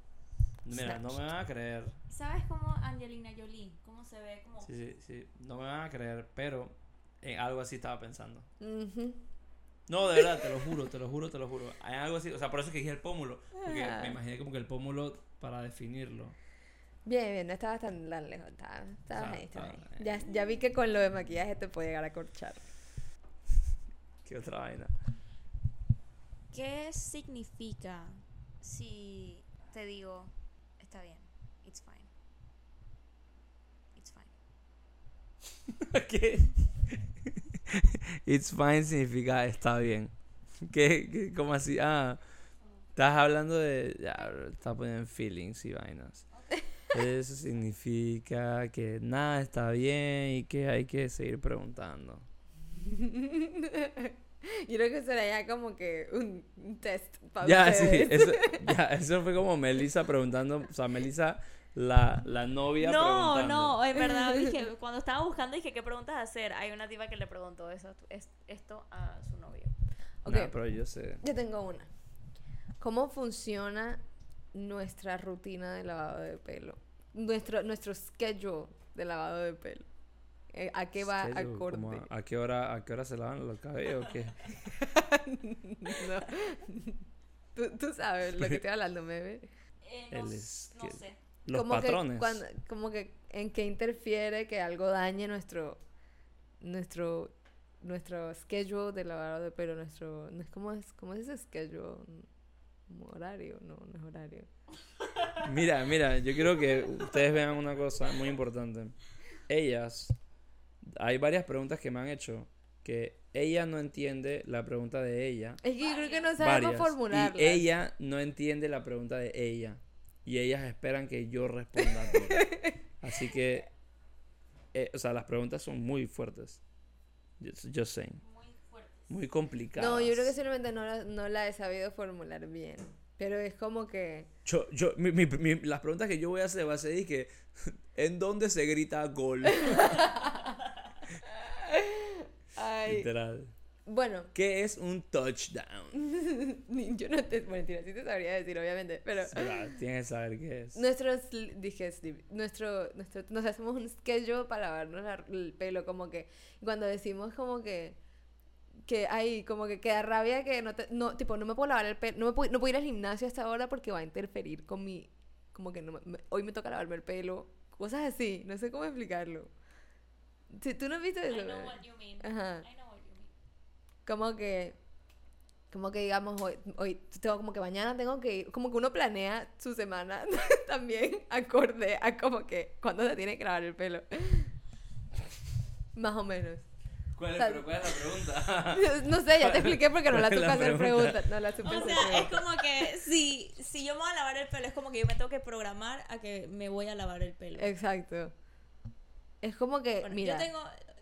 mira no me van a creer ¿Sabes cómo Angelina Jolie? ¿Cómo se ve? Como... sí sí sí no me van a creer pero en algo así estaba pensando Ujú. no, de verdad, te lo juro, te lo juro, te lo juro. Hay algo así, o sea, por eso es que dije el pómulo. Porque Ah. me imaginé como que el pómulo para definirlo. Bien, bien, no estabas tan, tan lejos, estabas, estabas Estaba- ahí, estabas estaba ahí. Ya, ya vi que con lo de maquillaje te puede llegar a corchar. ¿Qué otra vaina? ¿Qué significa si te digo, está bien, it's fine? It's fine. ¿Qué? It's fine significa está bien. ¿Qué? ¿Qué? ¿Cómo así? Ah, estás hablando de. Ya, bro, estás poniendo feelings y vainas. Eso significa que nada está bien y que hay que seguir preguntando. Yo creo que será ya como que un, un test para Ya, sí, eso, ya, eso fue como Melissa preguntando. O sea, Melissa, la, la novia. No, preguntando. no, en verdad, dije, cuando estaba buscando, dije, ¿qué preguntas hacer? Hay una tipa que le preguntó eso, a tu- es- esto a su novio. Nah, pero yo sé. Yo tengo una. ¿Cómo funciona nuestra rutina de lavado de pelo. Nuestro, nuestro schedule de lavado de pelo. Eh, ¿A qué va Schedule, como acorde? a, a qué hora, ¿A qué hora se lavan los cabellos? o qué? No. Tú, tú sabes lo que estoy hablando, meme. Eh, no, El s- no esque- sé. Los Como que patrones. cuando- como que en qué interfiere que algo dañe nuestro nuestro nuestro schedule de lavado de pelo, nuestro no es como es cómo es ese schedule, Como horario, no, no es horario. Mira, mira, yo quiero que ustedes vean una cosa muy importante. Ellas, hay varias preguntas que me han hecho que ella no entiende la pregunta de ella. Es que yo creo que no sabemos Varias. formularla. Y ella no entiende la pregunta de ella. Y ellas esperan que yo responda. a todo. Así que, eh, o sea, las preguntas son muy fuertes. Just, just saying. Muy fuertes. Muy complicadas. No, yo creo que simplemente no la, no la he sabido formular bien. Pero es como que Yo, yo, mi- mi- mi- las preguntas que yo voy a hacer va a ser que ¿en dónde se grita gol? ay, Literal. bueno, ¿Qué es un touchdown? ni- yo no te bueno, mentira, sí te sabría decir obviamente, pero Ah, Tienes que saber qué es. Nuestros, dije, slip, nuestro, nuestro, nos hacemos un schedule para lavarnos la- el pelo, como que cuando decimos como que, que hay, como que queda rabia que no, te- no, tipo, no me puedo lavar el pelo, no, me puedo, no puedo ir al gimnasio hasta ahora porque va a interferir con mi, como que no, me- me- hoy me toca lavarme el pelo, cosas así, no sé cómo explicarlo. Si tú no has visto eso, I know ¿verdad? what you mean. Ajá I know what you mean. como que como que digamos hoy, hoy tengo como que mañana tengo que ir, como que uno planea su semana también acorde a como que cuando se tiene que lavar el pelo más o menos ¿Cuál es- pero cuál es la pregunta? no sé ya te expliqué porque no la ¿Cuál es supe la hacer pregunta? preguntas no la supe O hacer sea, es preguntas. como que si, si yo me voy a lavar el pelo, es como que yo me tengo que programar a que me voy a lavar el pelo. exacto es como que Bueno, Eh, mira Yo tengo.